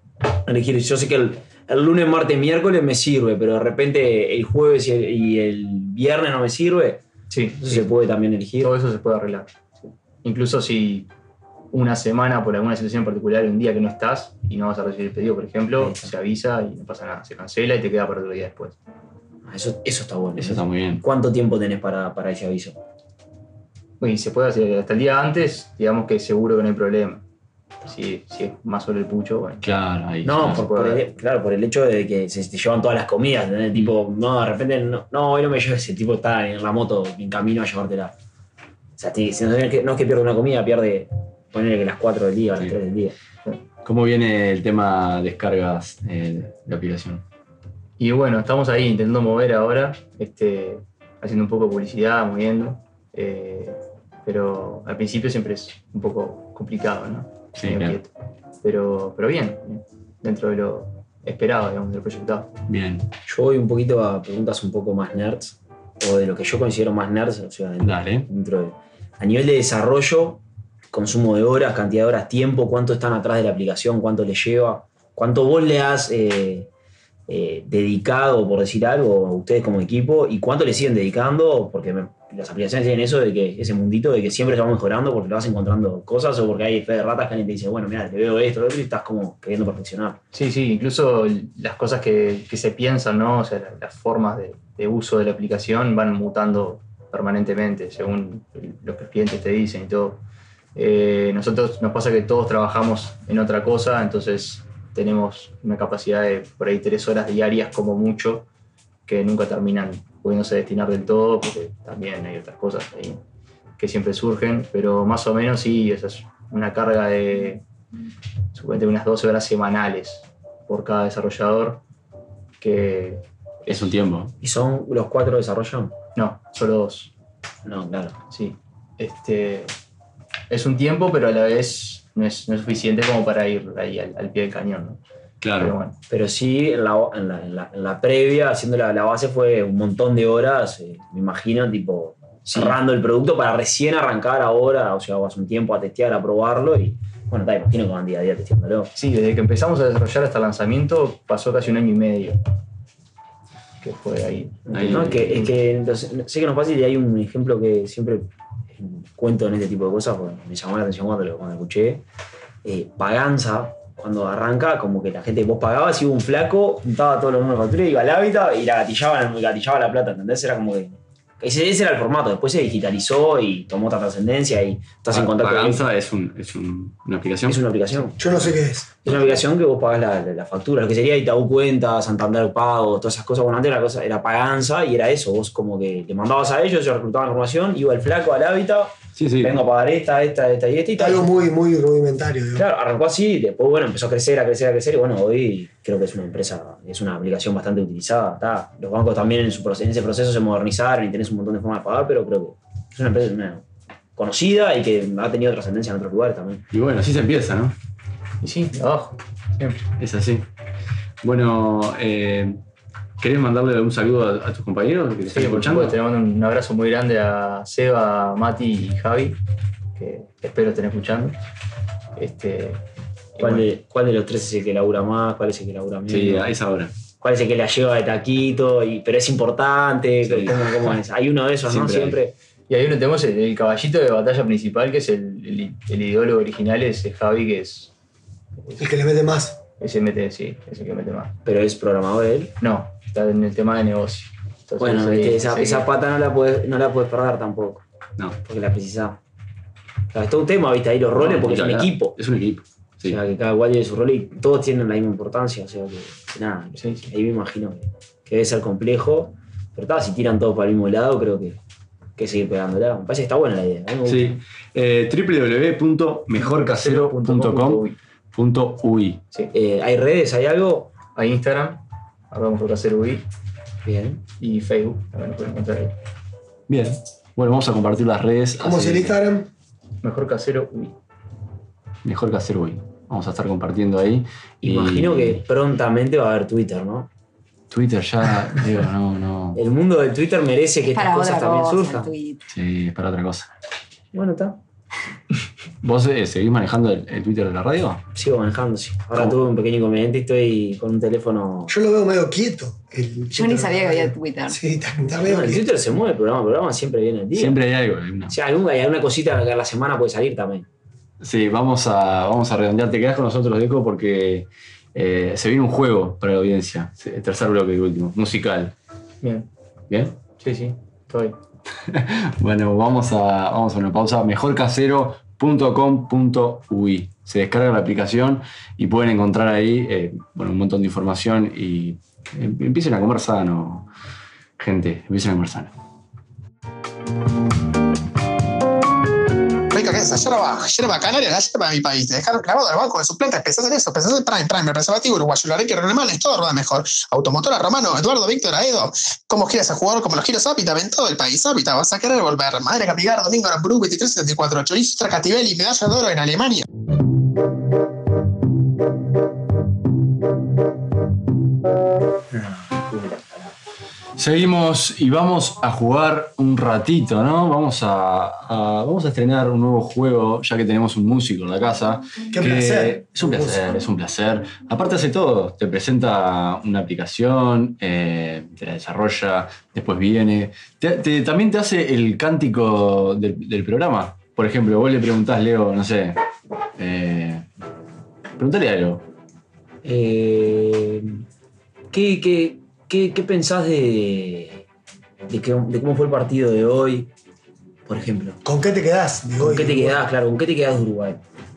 elegir, yo sé que el, el lunes, martes, miércoles me sirve, pero de repente el jueves y el, y el viernes no me sirve. Sí, eso se puede también elegir. Todo eso se puede arreglar. sí. Incluso si una semana por alguna situación particular, un día que no estás y no vas a recibir el pedido, por ejemplo, se avisa y no pasa nada, se cancela y te queda para otro día después. Ah, Eso, eso está bueno. Eso está muy bien. ¿Cuánto tiempo tenés para, para ese aviso? Y se puede hacer hasta el día antes, digamos que seguro que no hay problema. Si, si es más sobre el pucho, bueno. Claro, ahí. No, claro. por, por el, claro, por el hecho de que se te llevan todas las comidas, ¿entendés? Tipo, no, de repente, no, no, hoy no me lleves, ese tipo está en la moto en camino a llevártela. O sea, te- si no, es que, no es que pierda una comida, pierde, ponerle que las 4 del día, o las 3 del día. ¿Cómo viene el tema descargas eh, de aplicación? Y bueno, estamos ahí intentando mover ahora, este, haciendo un poco de publicidad, moviendo. eh, pero al principio siempre es un poco complicado, ¿no? Sí, Medio claro. quieto. Pero, pero bien, bien, dentro de lo esperado, digamos, de lo proyectado. Bien. Yo voy un poquito a preguntas un poco más nerds, o de lo que yo considero más nerds, o sea, en- dentro de- a nivel de desarrollo, consumo de horas, cantidad de horas, tiempo, cuánto están atrás de la aplicación, cuánto les lleva, cuánto vos le has eh, eh, dedicado, por decir algo, a ustedes como equipo, y cuánto le siguen dedicando, porque me- las aplicaciones tienen eso de que ese mundito de que siempre se va mejorando porque lo vas encontrando cosas o porque hay fe de ratas que alguien te dice, bueno, mira, te veo esto, lo otro, y estás como queriendo perfeccionar. Sí, sí, incluso las cosas que, que se piensan, ¿no? O sea, la- las formas de, de uso de la aplicación van mutando permanentemente según lo que los clientes te dicen y todo. Eh, nosotros nos pasa que todos trabajamos en otra cosa, entonces tenemos una capacidad de por ahí tres horas diarias como mucho que nunca terminan pudiéndose destinar del todo, porque también hay otras cosas ahí que siempre surgen, pero más o menos sí, esa es una carga de suponete unas 12 horas semanales por cada desarrollador, que Es un tiempo. ¿Y son los cuatro desarrollan? no, solo dos. No, claro. Sí. Este, es un tiempo, pero a la vez no es, no es suficiente como para ir ahí al, al pie del cañón. ¿no? Claro. Pero bueno. Pero sí, en la, en la- en la- en la previa, haciendo la, la base, fue un montón de horas, eh, me imagino, tipo cerrando el producto para recién arrancar ahora, o sea, hace un tiempo a testear, a probarlo y bueno, te imagino que van día a día testeándolo. Sí, desde que empezamos a desarrollar hasta el lanzamiento pasó casi un año y medio. Que fue ahí. ¿No? Que, es que entonces, sé que no es fácil y hay un ejemplo que siempre cuento en este tipo de cosas, porque me llamó la atención cuando lo cuando escuché. Eh, Paganza, cuando arranca, como que la gente, vos pagabas, iba un flaco, juntaba todos los números de factura, iba al hábitat y la gatillaba, gatillaba la plata, ¿entendés? Era como que Ese, ese era el formato, después se digitalizó y tomó otra trascendencia y estás en contacto con Vaganza es, un- es un- una aplicación. Es una aplicación. Yo no sé qué es. Es una aplicación que vos pagás la, la- la factura, lo que sería Itaú Cuenta, Santander Pago, todas esas cosas. Bueno, antes era, cosa, era paganza y era eso. Vos como que le mandabas a ellos, ellos reclutaban la información, iba el flaco al hábitat, vengo a pagar esta, esta, esta y esta y tal. Algo muy, muy rudimentario. digo. Claro, arrancó así, después bueno, empezó a crecer, a crecer, a crecer, y bueno, hoy creo que es una empresa, es una aplicación bastante utilizada. está. Los bancos también en, su proce- en ese proceso se modernizaron y tenés un montón de formas de pagar, pero creo que es una empresa una- conocida y que ha tenido trascendencia en otros lugares también. Y bueno, así se empieza, ¿no? Y sí, de abajo, siempre. Es así. Bueno, eh, ¿querés mandarle un saludo a, a tus compañeros que te están Sí, por escuchando? supuesto, le mando un abrazo muy grande a Seba, Mati y Javi, que espero estén escuchando. Este, y ¿Cuál, bueno, de, cuál de los tres es el que labura más? ¿Cuál es el que labura menos? Sí, a esa hora. ¿Cuál es el que la lleva de taquito? Y, pero es importante, ¿cómo, cómo es? Hay uno de esos, ¿no? Siempre. Y ahí uno tenemos el, el caballito de batalla principal, que es el, el, el ideólogo original, es Javi, que es. El que le mete más. Ese mete, sí, es el que mete más. ¿Pero es programador él? No, está en el tema de negocio. Entonces, Bueno, ahí- viste, esa, ahí- esa pata no la puedes no la podés perder tampoco. No. Porque la precisás. O sea, es todo un tema, viste, ahí los roles, No, porque es un claro, equipo. Es un equipo. Sí. O sea, que cada cual tiene su rol y todos tienen la misma importancia. O sea, que nada, ahí me imagino que, que debe ser complejo. Pero tá, si tiran todos para el mismo lado, creo que que seguir pegándola. Me parece que está buena la idea. a mí me gusta. Sí. Eh, www.mejorcasero.com.uy. Sí. Eh, ¿Hay redes? ¿Hay algo? Hay Instagram, acá por hacer UI. Bien. Y Facebook, también lo pueden encontrar ahí. Bien. Bueno, vamos a compartir las redes. ¿Cómo Así es el que- Instagram? Mejor casero UI. Mejor Casero UI. Vamos a estar compartiendo ahí. Imagino que prontamente va a haber Twitter, ¿no? Twitter ya, digo, no, no. El mundo del Twitter merece que estas Para cosas otra también cosa, surjan. Twitter. Sí, es para otra cosa. Bueno, está. ¿Vos eh, seguís manejando el, el Twitter de la radio? Sigo manejando, sí. Ahora tuve un pequeño inconveniente y estoy con un teléfono. Yo lo veo medio quieto. El Yo ni sabía que había Twitter. Sí, está No, el Twitter se mueve programa a programa, siempre viene el día. Siempre hay algo. O sea, algún- hay alguna cosita que a la semana puede salir también. Sí, vamos a, vamos a redondear. Te quedás con nosotros, Deco, porque eh, se viene un juego para la audiencia. Sí, El tercer bloque y último, musical. Bien, ¿Bien? sí, sí, estoy. Bueno, vamos a, vamos a una pausa. Mejorcasero.com.uy. Se descarga la aplicación y pueden encontrar ahí eh, bueno, un montón de información y eh, empiecen a comer sano, gente. Empiecen a comer sano. Rica que es la yerba, yerba canaria, la yerba de mi país. Te dejaron clavado al banco de sus plantas, pensás en eso, pensás en Prime, Prime, el preservativo uruguayo, la que Román, es todo verdad mejor. Automotora Romano, Eduardo Víctor Aedo, como giras a jugar, como los giros Habitat en todo el país. Habitat, vas a querer volver. Madre Capigar, Domingo Aramburu, 2374, Chorizo, Tracatibel y Medalla de Oro en Alemania. Seguimos y vamos a jugar un ratito, ¿no? Vamos a, a- vamos a estrenar un nuevo juego, ya que tenemos un músico en la casa. Qué que placer. Es un placer, es un placer. Aparte hace todo, te presenta una aplicación, eh, te la desarrolla, después viene. Te- te- también te hace el cántico del, del programa. Por ejemplo, vos le preguntás, Leo, no sé, eh, preguntale algo. Eh, ¿qué, qué, qué, qué pensás de, de, que- de cómo fue el partido de hoy, por ejemplo? ¿Con qué te quedás? de ¿Con hoy, qué te Uruguay? quedás, claro? ¿Con qué te quedás de Uruguay?